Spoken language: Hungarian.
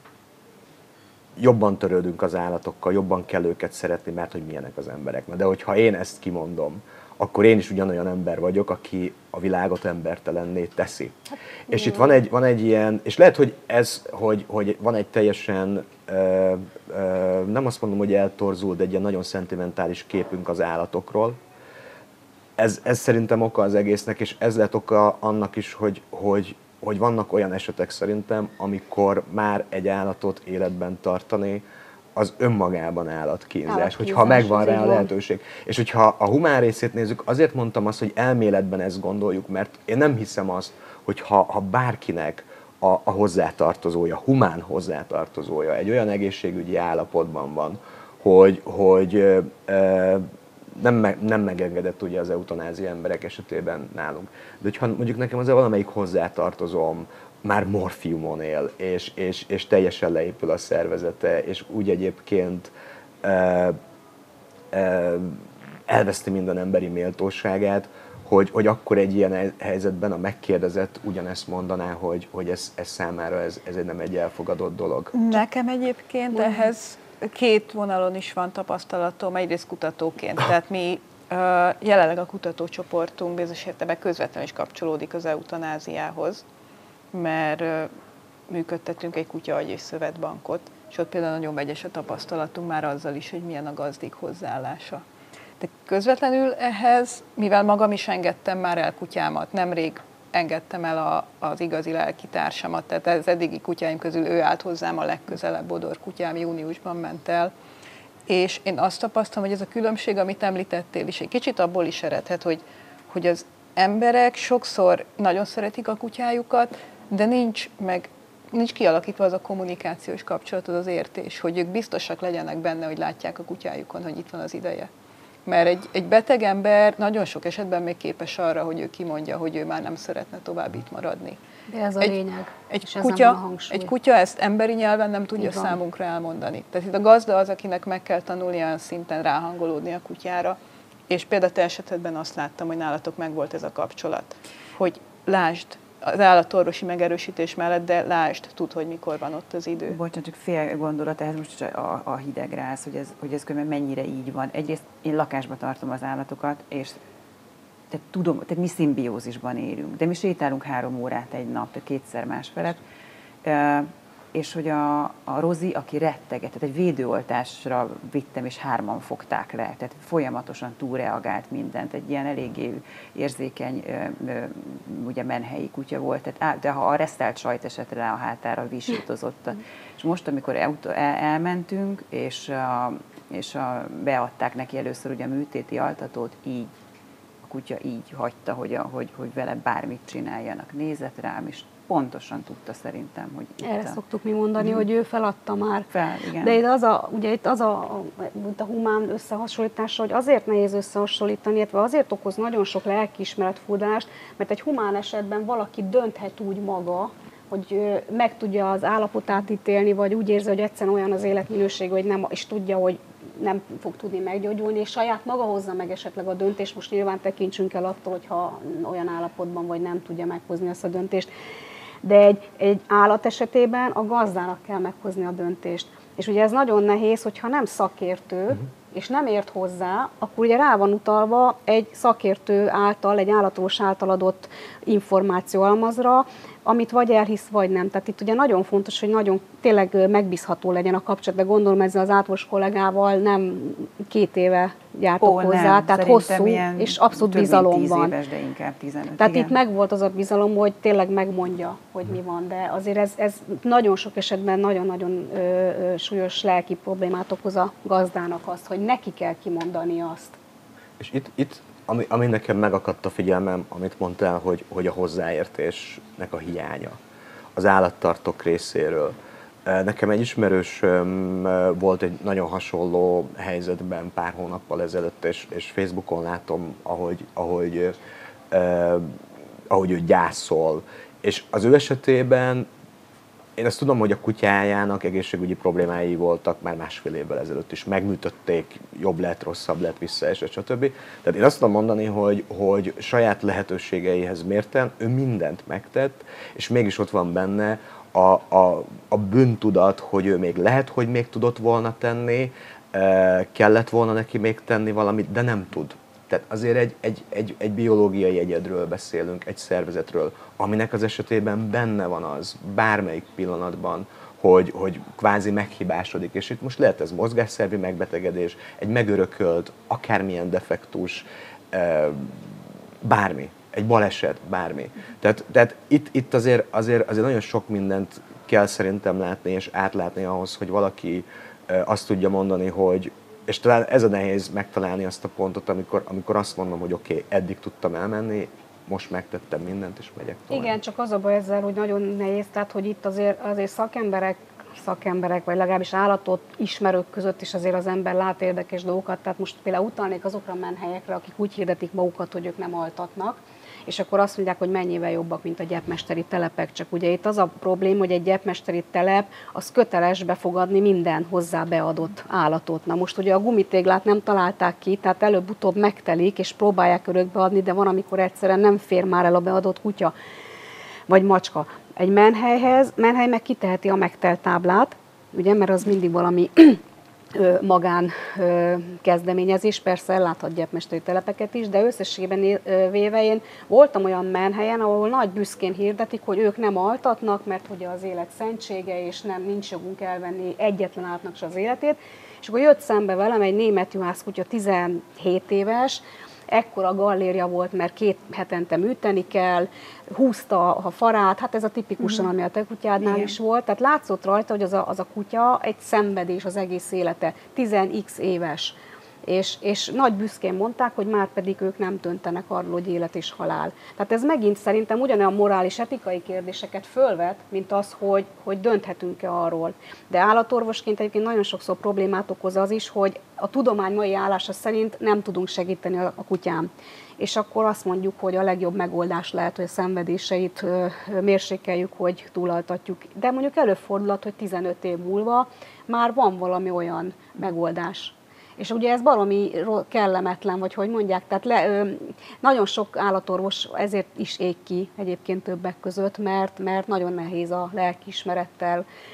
jobban törődünk az állatokkal, jobban kell őket szeretni, mert hogy milyenek az emberek. Na de hogyha én ezt kimondom, akkor én is ugyanolyan ember vagyok, aki a világot embertelenné teszi. Hát, és itt van egy, van egy ilyen, és lehet, hogy ez, hogy, hogy van egy teljesen, ö, ö, nem azt mondom, hogy eltorzult, de egy ilyen nagyon szentimentális képünk az állatokról. Ez, ez szerintem oka az egésznek, és ez lett oka annak is, hogy, hogy, hogy vannak olyan esetek szerintem, amikor már egy állatot életben tartani, az önmagában állatkínzás, hogyha megvan rá a lehetőség. És hogyha a humán részét nézzük, azért mondtam azt, hogy elméletben ezt gondoljuk, mert én nem hiszem azt, hogy ha, ha bárkinek a, a hozzátartozója, humán hozzátartozója egy olyan egészségügyi állapotban van, hogy, hogy ö, ö, nem, me, nem megengedett ugye az eutanázia emberek esetében nálunk. De hogyha mondjuk nekem az valamelyik hozzátartozom, már morfiumon él, és, és, és teljesen leépül a szervezete, és úgy egyébként e, e, elveszti minden emberi méltóságát, hogy, hogy akkor egy ilyen helyzetben a megkérdezett ugyanezt mondaná, hogy, hogy ez, ez számára ez, ez egy nem egy elfogadott dolog. Nekem egyébként ehhez két vonalon is van tapasztalatom, egyrészt kutatóként, tehát mi jelenleg a kutatócsoportunk bizonyos értelemben közvetlenül is kapcsolódik az eutanáziához, mert működtetünk egy kutya és szövetbankot, és ott például nagyon vegyes a tapasztalatunk már azzal is, hogy milyen a gazdik hozzáállása. De közvetlenül ehhez, mivel magam is engedtem már el kutyámat, nemrég engedtem el a, az igazi lelki társamat, tehát az eddigi kutyáim közül ő állt hozzám a legközelebb, Bodor kutyám júniusban ment el, és én azt tapasztalom, hogy ez a különbség, amit említettél is, egy kicsit abból is eredhet, hogy, hogy az emberek sokszor nagyon szeretik a kutyájukat, de nincs meg nincs kialakítva az a kommunikációs kapcsolat, az az értés, hogy ők biztosak legyenek benne, hogy látják a kutyájukon, hogy itt van az ideje. Mert egy, egy beteg ember nagyon sok esetben még képes arra, hogy ő kimondja, hogy ő már nem szeretne tovább itt maradni. De ez a egy, lényeg. Egy kutya, egy kutya ezt emberi nyelven nem tudja számunkra elmondani. Tehát itt a gazda az, akinek meg kell tanulni olyan szinten ráhangolódni a kutyára. És például te esetedben azt láttam, hogy nálatok megvolt ez a kapcsolat. Hogy lásd, az állatorvosi megerősítés mellett, de lásd, tud, hogy mikor van ott az idő. Bocsánat, csak fél gondolat, ez most a, a hidegrász, hogy ez, hogy ez mennyire így van. Egyrészt én lakásba tartom az állatokat, és tehát tudom, tehát mi szimbiózisban élünk, de mi sétálunk három órát egy nap, tehát kétszer más felett és hogy a, a Rozi, aki retteget, tehát egy védőoltásra vittem, és hárman fogták le, tehát folyamatosan túlreagált mindent, egy ilyen eléggé érzékeny, ugye menhelyi kutya volt, tehát de ha a resztelt sajt esett rá a hátára, visítozott. és most, amikor el, el, elmentünk, és, a, és a, beadták neki először ugye a műtéti altatót, így a kutya így hagyta, hogy, a, hogy, hogy vele bármit csináljanak. Nézett rám, és pontosan tudta szerintem, hogy itt Erre a... szoktuk mi mondani, mm-hmm. hogy ő feladta már. Fel, igen. De itt az a, ugye itt az a, a humán összehasonlítása, hogy azért nehéz összehasonlítani, illetve azért okoz nagyon sok lelkiismeret furdalást, mert egy humán esetben valaki dönthet úgy maga, hogy meg tudja az állapotát ítélni, vagy úgy érzi, hogy egyszerűen olyan az életminőség, hogy nem, és tudja, hogy nem fog tudni meggyógyulni, és saját maga hozza meg esetleg a döntést. Most nyilván tekintsünk el attól, hogyha olyan állapotban vagy nem tudja meghozni ezt a döntést de egy, egy állat esetében a gazdának kell meghozni a döntést. És ugye ez nagyon nehéz, hogyha nem szakértő, uh-huh. és nem ért hozzá, akkor ugye rá van utalva egy szakértő által, egy állatos által adott információ almazra, amit vagy elhisz, vagy nem. Tehát itt ugye nagyon fontos, hogy nagyon tényleg megbízható legyen a kapcsolat, de gondolom ezzel az átlagos kollégával nem két éve gyártok Ó, hozzá, nem. tehát Szerintem hosszú és abszolút bizalom van. Éves, de inkább 15, tehát igen. itt megvolt az a bizalom, hogy tényleg megmondja, hogy mi van, de azért ez, ez nagyon sok esetben nagyon-nagyon ö, ö, súlyos lelki problémát okoz a gazdának azt, hogy neki kell kimondani azt. És itt, itt ami, ami nekem megakadt a figyelmem, amit mondtál, hogy, hogy a hozzáértésnek a hiánya az állattartók részéről. Nekem egy ismerős volt egy nagyon hasonló helyzetben pár hónappal ezelőtt, és, és Facebookon látom, ahogy, ahogy, eh, ahogy ő gyászol. És az ő esetében én azt tudom, hogy a kutyájának egészségügyi problémái voltak már másfél évvel ezelőtt is. Megműtötték, jobb lett, rosszabb lett, visszaesett, stb. Tehát én azt tudom mondani, hogy, hogy saját lehetőségeihez mérten ő mindent megtett, és mégis ott van benne a, a, a bűntudat, hogy ő még lehet, hogy még tudott volna tenni, eh, kellett volna neki még tenni valamit, de nem tud. Tehát azért egy, egy, egy, egy biológiai egyedről beszélünk, egy szervezetről, aminek az esetében benne van az bármelyik pillanatban, hogy, hogy kvázi meghibásodik, és itt most lehet ez mozgásszervi megbetegedés, egy megörökölt, akármilyen defektus, bármi, egy baleset, bármi. Tehát, tehát itt, itt azért, azért, azért nagyon sok mindent kell szerintem látni és átlátni ahhoz, hogy valaki azt tudja mondani, hogy, és talán ez a nehéz megtalálni azt a pontot, amikor, amikor azt mondom, hogy oké, okay, eddig tudtam elmenni, most megtettem mindent, és megyek tovább. Igen, csak az a baj ezzel, hogy nagyon nehéz, tehát hogy itt azért, azért szakemberek szakemberek, vagy legalábbis állatot ismerők között is azért az ember lát érdekes dolgokat. Tehát most például utalnék azokra a menhelyekre, akik úgy hirdetik magukat, hogy ők nem altatnak, és akkor azt mondják, hogy mennyivel jobbak, mint a gyepmesteri telepek. Csak ugye itt az a probléma, hogy egy gyepmesteri telep az köteles befogadni minden hozzá beadott állatot. Na most ugye a gumitéglát nem találták ki, tehát előbb-utóbb megtelik, és próbálják örökbe adni, de van, amikor egyszerűen nem fér már el a beadott kutya vagy macska. Egy menhelyhez, menhely meg kiteheti a megtelt táblát, ugye, mert az mindig valami magán kezdeményezés, persze elláthat gyepmesteri telepeket is, de összességében véve én voltam olyan menhelyen, ahol nagy büszkén hirdetik, hogy ők nem altatnak, mert ugye az élet szentsége, és nem nincs jogunk elvenni egyetlen átnak se az életét. És akkor jött szembe velem egy német juhász kutya, 17 éves, ekkora galléria volt, mert két hetente műteni kell, húzta a farát, hát ez a tipikusan, ami a te kutyádnál Igen. is volt. Tehát látszott rajta, hogy az a, az a kutya egy szenvedés az egész élete, 10x éves. És, és nagy büszkén mondták, hogy már pedig ők nem döntenek arról, hogy élet és halál. Tehát ez megint szerintem ugyanolyan morális, etikai kérdéseket fölvet, mint az, hogy, hogy dönthetünk-e arról. De állatorvosként egyébként nagyon sokszor problémát okoz az is, hogy a tudomány mai állása szerint nem tudunk segíteni a, a kutyám. És akkor azt mondjuk, hogy a legjobb megoldás lehet, hogy a szenvedéseit mérsékeljük, hogy túlaltatjuk. De mondjuk előfordulhat, hogy 15 év múlva már van valami olyan megoldás, és ugye ez baromi ro- kellemetlen, vagy hogy mondják, tehát le, ö, nagyon sok állatorvos ezért is ég ki egyébként többek között, mert, mert nagyon nehéz a lelkiismerettel